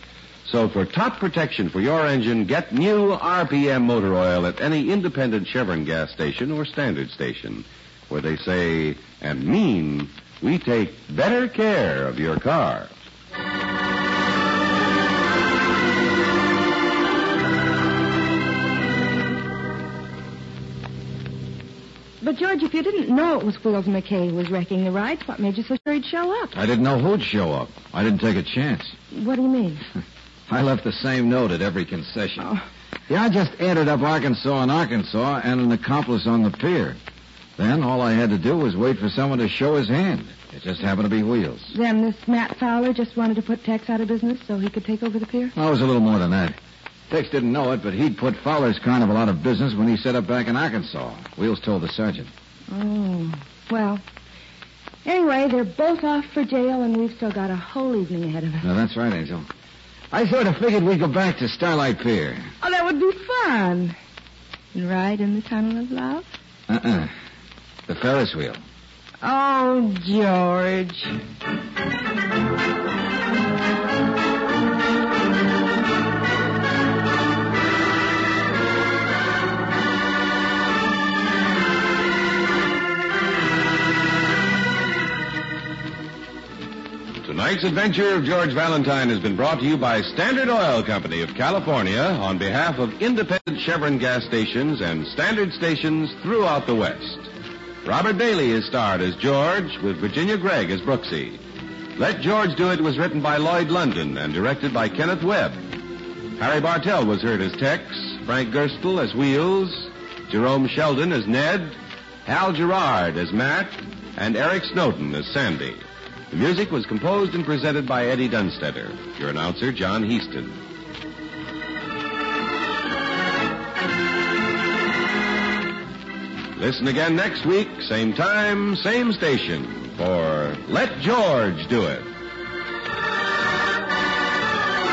So for top protection for your engine, get new RPM motor oil at any independent Chevron gas station or standard station, where they say and mean we take better care of your car. But, George, if you didn't know it was Wills McKay who was wrecking the rides, what made you so sure he'd show up? I didn't know who'd show up. I didn't take a chance. What do you mean? I left the same note at every concession. Oh. Yeah, I just added up Arkansas and Arkansas and an accomplice on the pier. Then all I had to do was wait for someone to show his hand. It just happened to be Wheels. Then this Matt Fowler just wanted to put Tex out of business so he could take over the pier? Well, it was a little more than that. Tex didn't know it, but he'd put Fowler's carnival out of business when he set up back in Arkansas. Wheels told the sergeant. Oh, well. Anyway, they're both off for jail, and we've still got a whole evening ahead of us. Now, that's right, Angel. I sort of figured we'd go back to Starlight Pier. Oh, that would be fun. And ride in the tunnel of love. Uh-uh. The Ferris wheel. Oh, George. Tonight's adventure of George Valentine has been brought to you by Standard Oil Company of California on behalf of independent Chevron gas stations and standard stations throughout the West. Robert Bailey is starred as George with Virginia Gregg as Brooksy. Let George Do It was written by Lloyd London and directed by Kenneth Webb. Harry Bartell was heard as Tex, Frank Gerstle as Wheels, Jerome Sheldon as Ned, Hal Gerard as Matt, and Eric Snowden as Sandy. The music was composed and presented by Eddie Dunstetter. Your announcer, John Heaston. Listen again next week, same time, same station, for Let George Do It.